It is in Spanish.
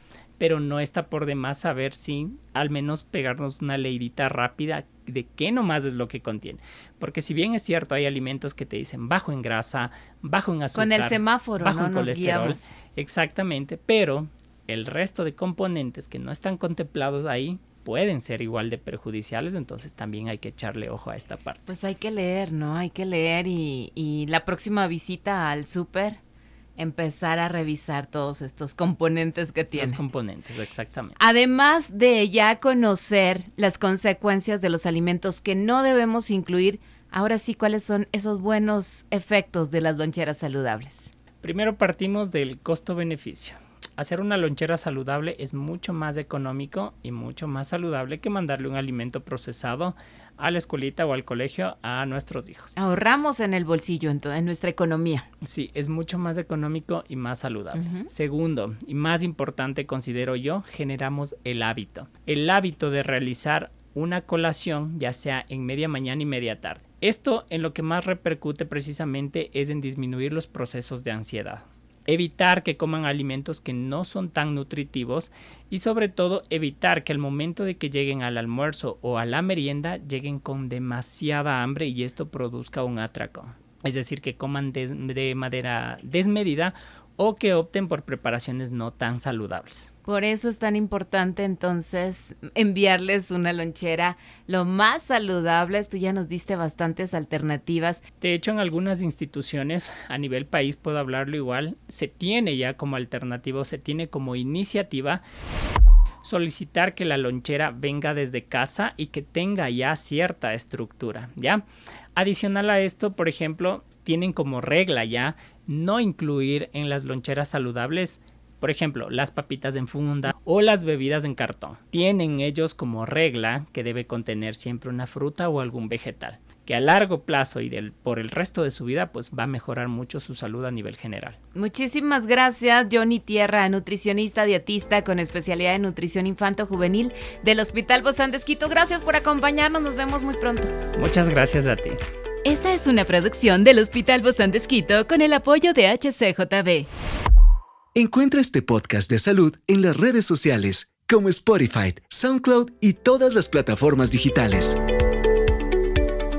pero no está por demás saber si al menos pegarnos una leidita rápida de qué nomás es lo que contiene. Porque si bien es cierto, hay alimentos que te dicen bajo en grasa, bajo en azúcar, con el semáforo, bajo en colesterol, exactamente, pero el resto de componentes que no están contemplados ahí pueden ser igual de perjudiciales, entonces también hay que echarle ojo a esta parte. Pues hay que leer, ¿no? Hay que leer y, y la próxima visita al súper empezar a revisar todos estos componentes que tiene. Los componentes, exactamente. Además de ya conocer las consecuencias de los alimentos que no debemos incluir, ahora sí, ¿cuáles son esos buenos efectos de las loncheras saludables? Primero partimos del costo-beneficio. Hacer una lonchera saludable es mucho más económico y mucho más saludable que mandarle un alimento procesado a la escuelita o al colegio a nuestros hijos. Ahorramos en el bolsillo, en, en nuestra economía. Sí, es mucho más económico y más saludable. Segundo, y más importante considero yo, generamos el hábito. El hábito de realizar una colación, ya sea en media mañana y media tarde. Esto en lo que más repercute precisamente es en disminuir los procesos de ansiedad evitar que coman alimentos que no son tan nutritivos y sobre todo evitar que al momento de que lleguen al almuerzo o a la merienda lleguen con demasiada hambre y esto produzca un atraco. Es decir, que coman de, manera desmedida o que opten por preparaciones no tan saludables. Por eso es tan importante entonces enviarles una lonchera lo más saludable. Tú ya nos diste bastantes alternativas. De hecho, en algunas instituciones a nivel país, puedo hablarlo igual, se tiene ya como alternativa, se tiene como iniciativa solicitar que la lonchera venga desde casa y que tenga ya cierta estructura, ¿ya? Adicional a esto, por ejemplo, tienen como regla ya no incluir en las loncheras saludables, por ejemplo, las papitas en funda o las bebidas en cartón. Tienen ellos como regla que debe contener siempre una fruta o algún vegetal, que a largo plazo y del, por el resto de su vida pues va a mejorar mucho su salud a nivel general. Muchísimas gracias Johnny Tierra, nutricionista dietista con especialidad en nutrición infanto juvenil del Hospital Bozán de Gracias por acompañarnos, nos vemos muy pronto. Muchas gracias a ti. Esta es una producción del Hospital Bozán de con el apoyo de HCJB. Encuentra este podcast de salud en las redes sociales como Spotify, SoundCloud y todas las plataformas digitales.